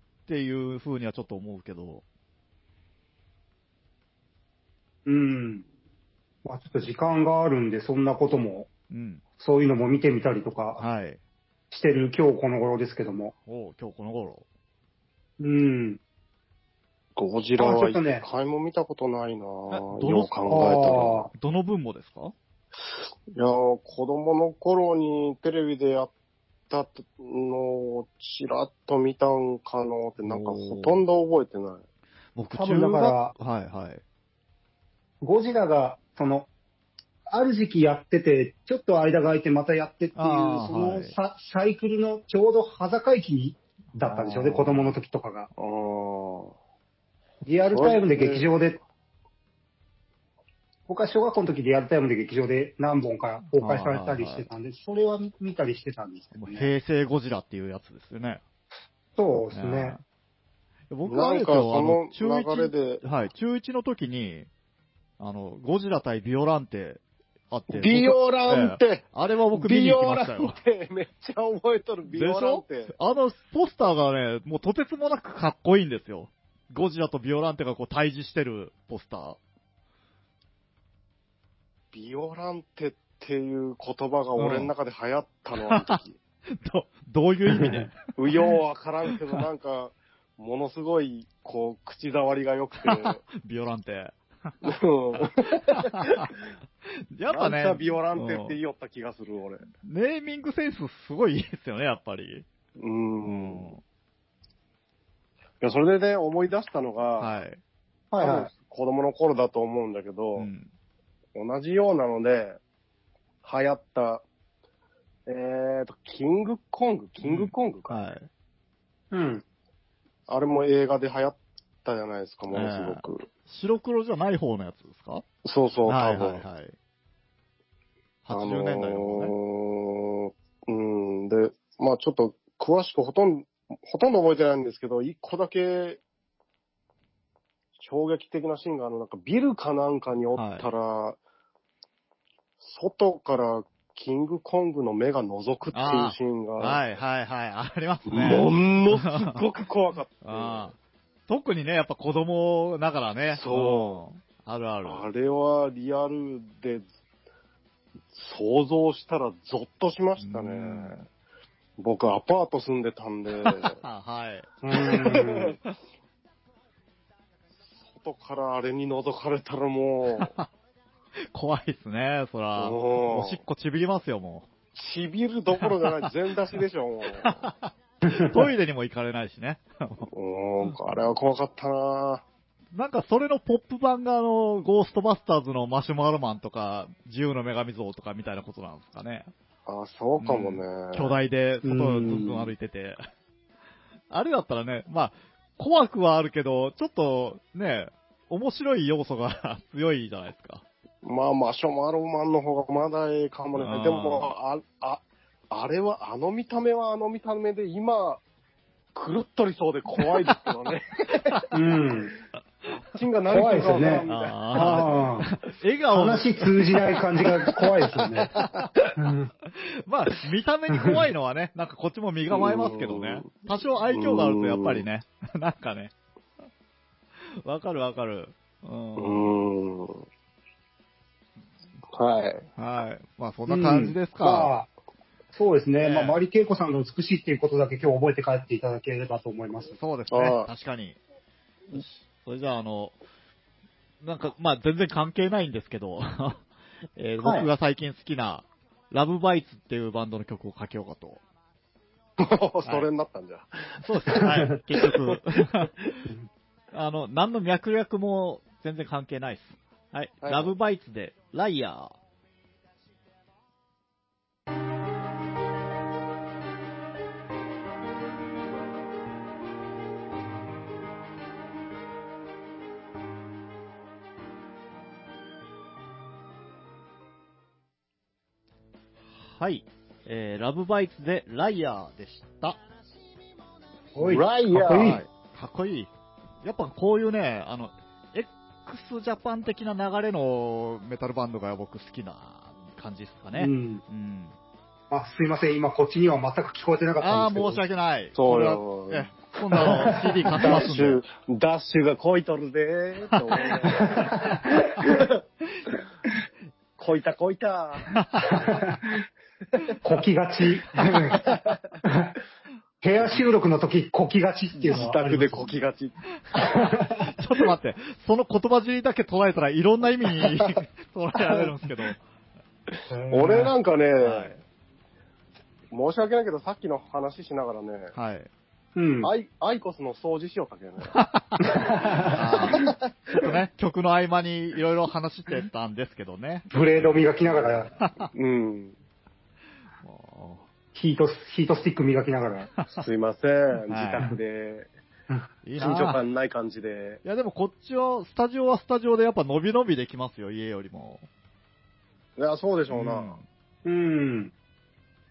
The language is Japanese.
ていう風にはちょっと思うけど、うん。まあちょっと時間があるんで、そんなことも、うん。そういうのも見てみたりとかはい。してる今日この頃ですけども。おう今日この頃。うん。ゴジラはあちょっとね一回も見たことないなぁ。えよどのう考どの分もですかえたら。いやぁ子供の頃にテレビでやったのをちらっと見たんかなーって、なんかほとんど覚えてない。僕多中分だ学、かはいはい。ゴジラが、その、ある時期やってて、ちょっと間が空いてまたやってっていう、そあーのはいサ,、サイクルのちょうど端境期だったんでしょうね、あー子供の時とかが。あーリアルタイムでそうですね劇場で、僕は小学校の時リアルタイムで劇場で何本か公開されたりしてたんで、それは見見たりしてたんですけど、ね。平成ゴジラっていうやつですよね。そうですね。うん。僕はあなれでんすかよ、あのそ、中の流れ1、で、はい、中1の時に、あの、ゴジラ対ビオランテあって、ビ僕オランテ、あれは僕見にビ行きオましラたンよ。テ、めっちゃ覚えとる、ビオランテ。あの、ポスターがね、もうとてつもなくかっこいいんですよ。ゴジラとビオランテがこう対峙してるポスター。 ビオランテっていう言葉が俺の中で流行ったの、あの 時。ど、どういう意味 でうようわからんけど、なんか、ものすごい、こう、口触りが良 くて。 ビオランテ。うんやっぱねなんか、ビオランテって言いよった気がする、俺。ネーミングセンスすごいいいですよね、やっぱり。う。うんいや、それでね、思い出したのが、はい。はい多は分い。子供の頃だと思うんだけど、うん。同じようなので、流行った、えーと、キングコング、キングコングか。はい。うん。あれも映画で流行ったじゃないですか、ものすごく。白黒じゃない方のやつですかそうそう、多分。はいはいはい。80年代の方ね。あのーうん、で、まあちょっと詳しくほとんど、ほとんど覚えてないんですけど、一個だけ、衝撃的なシーンが、あの、なんかビルかなんかにおったら、外からキングコングの目が覗くっていうシーンが、はいはいはい、ありますもね。のすごく怖かった。あー特にね、やっぱ子供だからね。。そうあるある。あれはリアルで、想像したらゾッとしましたうねん。僕、アパート住んでたんで、あはい。うん。外からあれに覗かれたらもう、怖いっすね、そら。おおーしっこちびりますよ、もしびるどころじゃない、全出しでしょ、もう。トイレにも行かれないしね。 う。うん、あれは怖かったななんかそれのポップ版があの、ゴーストバスターズのマシュマロマンとか、自由の女神像とかみたいなことなんですかね。あ、そうかもね。巨大で外をずんずん歩いてて。 あれだったらね、まあ、怖くはあるけど、ちょっとね、面白い要素が 強いじゃないですか。まあ、マシュマロマンの方がまだええかもあーね。でも、あ、あ、あれは、あの見た目はあの見た目で、今、狂っとりそうで怖いですけど ね。 うん。チンが何するかわからんみたいな。あああ。あ、笑顔、話通じない感じが怖いですよ ね。うんまあ、見た目に怖いのはね、なんかこっちも身構えますけどね。多少愛嬌があるとやっぱりね、 なんかね。わかるわかる。う。うんーん。はい。はい。まあ、そんな感じですか。うんまあ、そうですね。ねまあ、マリケイコさんが美しいっていうことだけ今日覚えて帰っていただければと思います。そうですねあ。あ確かに。よしそれじゃあ、あの、なんか、まあ、全然関係ないんですけど、 えーはい僕が最近好きな、ラブバイツっていうバンドの曲をかけようかと。 それになったんじゃ。そうですね。 はい、結局。あの、何の脈略も全然関係ないです。はい。はいラブバイツで、ライアー。はい。えー、ラブバイツで、ライアーでした。おいライヤかっこいいー。かっこいい。やっぱこういうね、あの、x ジャパン的な流れのメタルバンドが僕好きな感じですかうね。ん。うん。あ、すいません。今こっちには全く聞こえてなかったああ、んですけど。申し訳ない。そうよこれはえ今度あの CD 買ってまダすッ んシで。ュ、ダッシュがこいとるでーって思いながらこいたこいた。こきがち。部屋収録の時、こきがちって いうの自はありま宅すでこきがち。ちょっと待って、その言葉尻だけ捉えたらいろんな意味に 捉えられるんですけど。俺なんかね、はい。申し訳ないけどさっきの話しながらね、はい。うん。アイアイコスの掃除しようかけ どね。あーちょっとね、曲の合間にいろいろ話してたんですけどね。ブレード磨きながら、うん。もヒート、ヒートスティック磨きながら。すいません。はい自宅で、ういい緊な張感ない感じで。いやでもこっちは、スタジオはスタジオでやっぱ伸び伸びできますよ、家よりも。いや、そうでしょうな。うんうん。